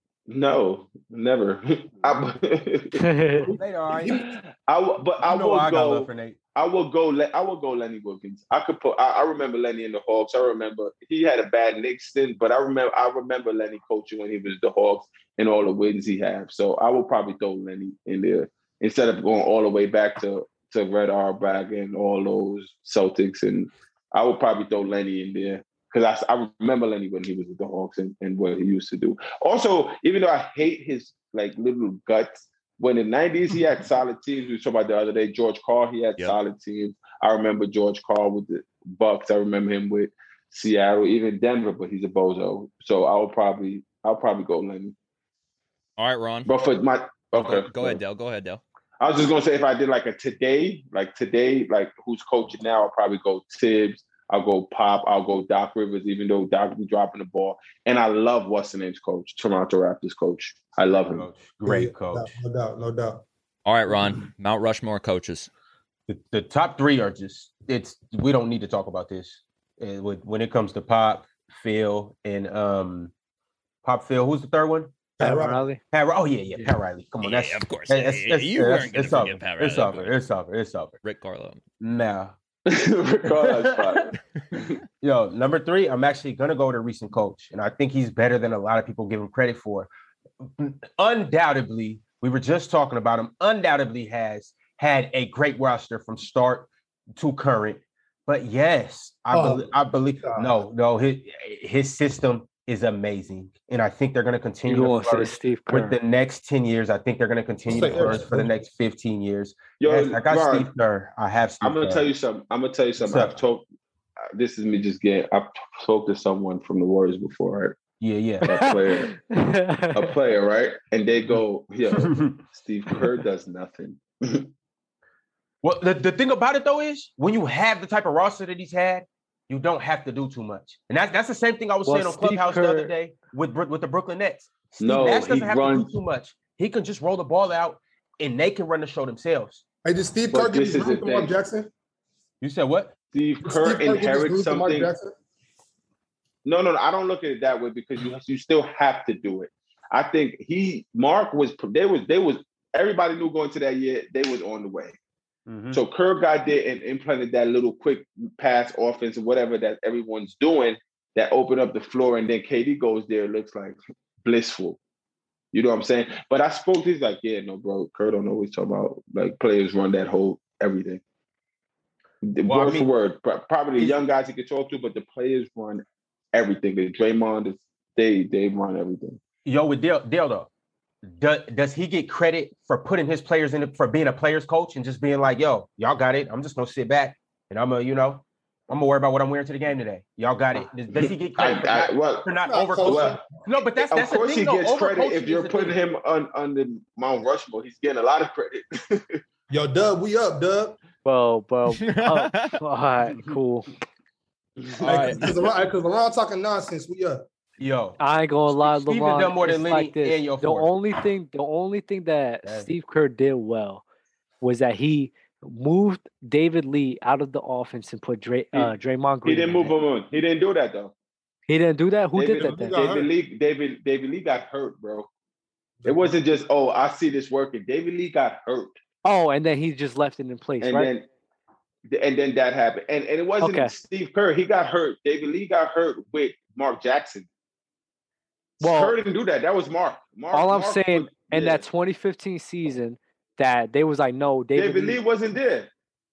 No, never. I, Nate, all right. You I w- but I know will I got go. love for Nate. I will go. Le- I will go. Lenny Wilkins. I could put. I, I remember Lenny in the Hawks. I remember he had a bad Knicks stint, but I remember. I remember Lenny coaching when he was the Hawks and all the wins he had. So I will probably throw Lenny in there instead of going all the way back to to Red Auerbach and all those Celtics. And I would probably throw Lenny in there because I, I remember Lenny when he was with the Hawks and, and what he used to do. Also, even though I hate his like little guts when in the 90s he had solid teams. We were talking about the other day, George Carl, he had Yep. solid teams. I remember George Carl with the Bucks. I remember him with Seattle, even Denver, but he's a bozo. So I'll probably I'll probably go Lenny. All right, Ron. But for my okay. Go, go ahead, Dell. Go ahead, Dell. I was just gonna say if I did like a today, like today, like who's coaching now, I'll probably go Tibbs, I'll go Pop, I'll go Doc Rivers, even though Doc be dropping the ball. And I love what's the name's coach, Toronto Raptors coach. I love him. Coach. Great Yeah, coach. No doubt, no doubt. All right, Ron. Mount Rushmore coaches. The, the top three are just it's we don't need to talk about this. Uh, with- when it comes to Pop, Phil, and um Pop Phil, who's the third one? Pat Riley. Riley. Pat, Ri- oh yeah, yeah, Pat Riley. Come on, that's yeah, of course. Hey, that's- You- that's- you that's- weren't going to it's over. forget Pat It's Riley. over. It's over. It's over. Rick Carlo. Now, Ricardo's fire. yo, number three, I'm actually gonna go to recent coach, and I think he's better than a lot of people give him credit for. Undoubtedly, we were just talking about him. Undoubtedly, has had a great roster from start to current. But yes, I Oh, believe. I believe. God. No, no, Oh, his his system is amazing, and I think they're gonna You continue. to gonna say flourish Steve with Kerr? the next 10 years. I think they're going to continue say to flourish Eric for the Spoelstra. next 15 years. Yo, yes, I got Ron, Steve Kerr. I have Steve I'm gonna Kerr. tell you something. I'm gonna tell you something. What's I've talked. This is me just getting. I've talked to someone from the Warriors before, Yeah, right? A player, a player, right? And they go, "Yo, yeah. Steve Kerr does nothing." well, the, the thing about it, though, is when you have the type of roster that he's had, you don't have to do too much. And that's, that's the same thing I was Well, saying on Steve Clubhouse the Kerr- other day with, Bro- with the Brooklyn Nets. Steve No, Nash he doesn't have to runs- do too much. He can just roll the ball out and they can run the show themselves. Hey, did Steve But Kerr get this his is the from Mark thing. Jackson? You said what? Steve Did Kerr Steve get his inherits news from Mark something. Jackson? No, no, no. I don't look at it that way because you you still have to do it. I think he Mark was they was they was everybody knew going to that year they was on the way. Mm-hmm. So Kerr got there and implanted that little quick pass offense or whatever that everyone's doing that opened up the floor, and then KD goes there. It looks like blissful. You know what I'm saying? But I spoke to he's like, yeah, no, bro. Kerr don't always talk about like players run that whole everything. The Well, I word mean- for word, Pro- probably the young guys he could talk to, but the players run everything. The Draymond, they they run everything. Yo, with Dale, Dale though, does, does he get credit for putting his players in the, for being a players coach and just being like, "Yo, y'all got it. I'm just gonna sit back and I'm gonna, you know, I'm gonna worry about what I'm wearing to the game today. Y'all got it." Does, does he get I, credit for I- not- well, for not, Nah, overcoaching? well, no, but that's that's of course the thing. he though. gets credit Overcoaching if you're is a putting thing. him on under Mount Rushmore. He's getting a lot of credit. Yo, Dub, we up, Dub. well, well, oh, all right, cool. All right. Because around talking nonsense, we up. Yo, I ain't gonna lie, Steven LeBron. done more than it's Lenny like this. and your the fourth. only thing, the only thing that Yeah. Steve Kerr did well was that he moved David Lee out of the offense and put Dray, He- uh, Draymond He Green. didn't in move it. him on. He didn't do that though. He didn't do that. Who David, did that then? Got hurt. David Lee, David, David Lee got hurt, bro. It wasn't just oh, I see this working. David Lee got hurt, Oh, and then he just left it in place, and right? then and then that happened, and and it wasn't Okay. Steve Kerr. He got hurt. David Lee got hurt with Mark Jackson. Well- Kerr didn't do that. That was Mark. Mark All I'm Mark saying, was- and yeah. that 2015 season, that they was like, no, David, David, Lee, Lee. wasn't there.